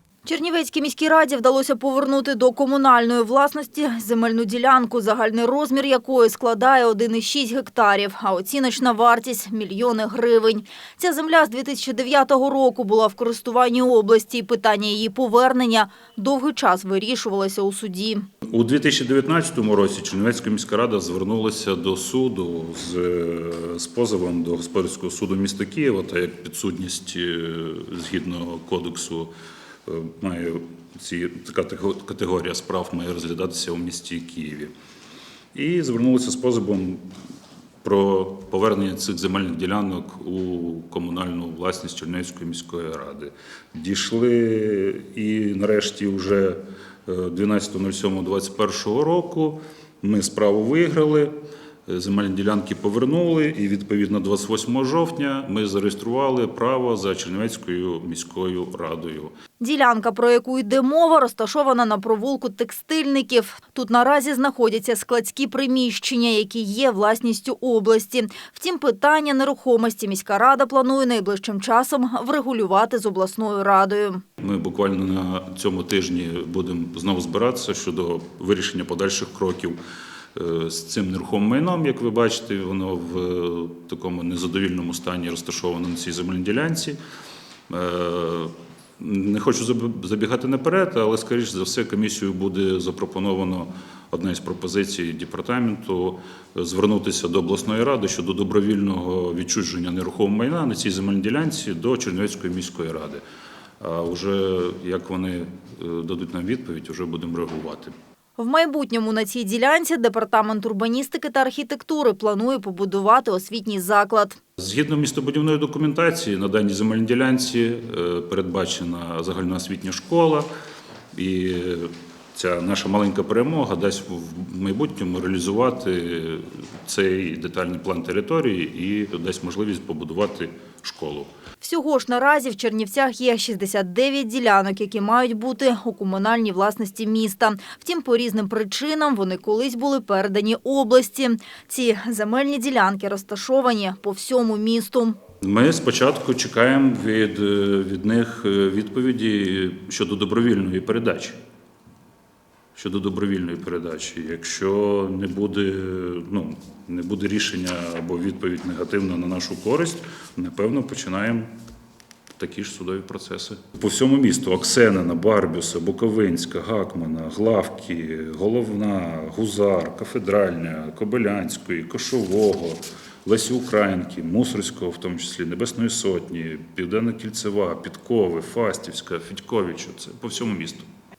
Чернівецькій міській раді вдалося повернути до комунальної власності земельну ділянку, загальний розмір якої складає 1,6 гектарів, а оціночна вартість – мільйони гривень. Ця земля з 2009 року була в користуванні області, і питання її повернення довгий час вирішувалося у суді. У 2019 році Чернівецька міська рада звернулася до суду з, е, з позовом до господарського суду міста Києва, та як підсудність е, згідно кодексу має ці така категорія справ має розглядатися у місті Києві. І звернулися з позовом про повернення цих земельних ділянок у комунальну власність Чернівецької міської ради. Дійшли і нарешті вже е, 12.07.21 року ми справу виграли. Е, Земельні ділянки повернули, і відповідно 28 жовтня ми зареєстрували право за Чернівецькою міською радою. Ділянка, про яку йде мова, розташована на провулку текстильників. Тут наразі знаходяться складські приміщення, які є власністю області. Втім, питання нерухомості міська рада планує найближчим часом врегулювати з обласною радою. Ми буквально на цьому тижні будемо знову збиратися щодо вирішення подальших кроків з цим нерухомим майном. Як ви бачите, воно в е, такому незадовільному стані розташовано на цій земельній ділянці. Е, Не хочу забігати наперед, але скоріш за все комісією буде запропоновано одна із пропозицій департаменту е, звернутися до обласної ради щодо добровільного відчуження нерухомого майна на цій земельній ділянці до Чернівецької міської ради. А вже як вони е, дадуть нам відповідь, вже будемо реагувати. В майбутньому на цій ділянці департамент урбаністики та архітектури планує побудувати освітній заклад. Згідно містобудівної документації, на даній земельній ділянці е, передбачена загальноосвітня школа, і ця наша маленька перемога дасть в майбутньому реалізувати цей детальний план території і дасть можливість побудувати школу. Всього ж наразі в Чернівцях є 69 ділянок, які мають бути у комунальній власності міста. Втім, по різним причинам вони колись були передані області. Ці земельні ділянки розташовані по всьому місту. Ми спочатку чекаємо від, е, від них е, відповіді щодо добровільної передачі. Щодо добровільної передачі. Якщо не буде, ну, не буде рішення або відповідь негативна на нашу користь, напевно, починаємо такі ж судові процеси. По всьому місту Оксенина, Барбюса, Буковинська, Гакмана, Главки, Головна, Гузар, Кафедральня, Кобилянської, Кошового, Лесі Українки, Мусорського, в тому числі Небесної Сотні, Південно-Кільцева, Підкови, Фастівська, Федьковича. Це по всьому місту.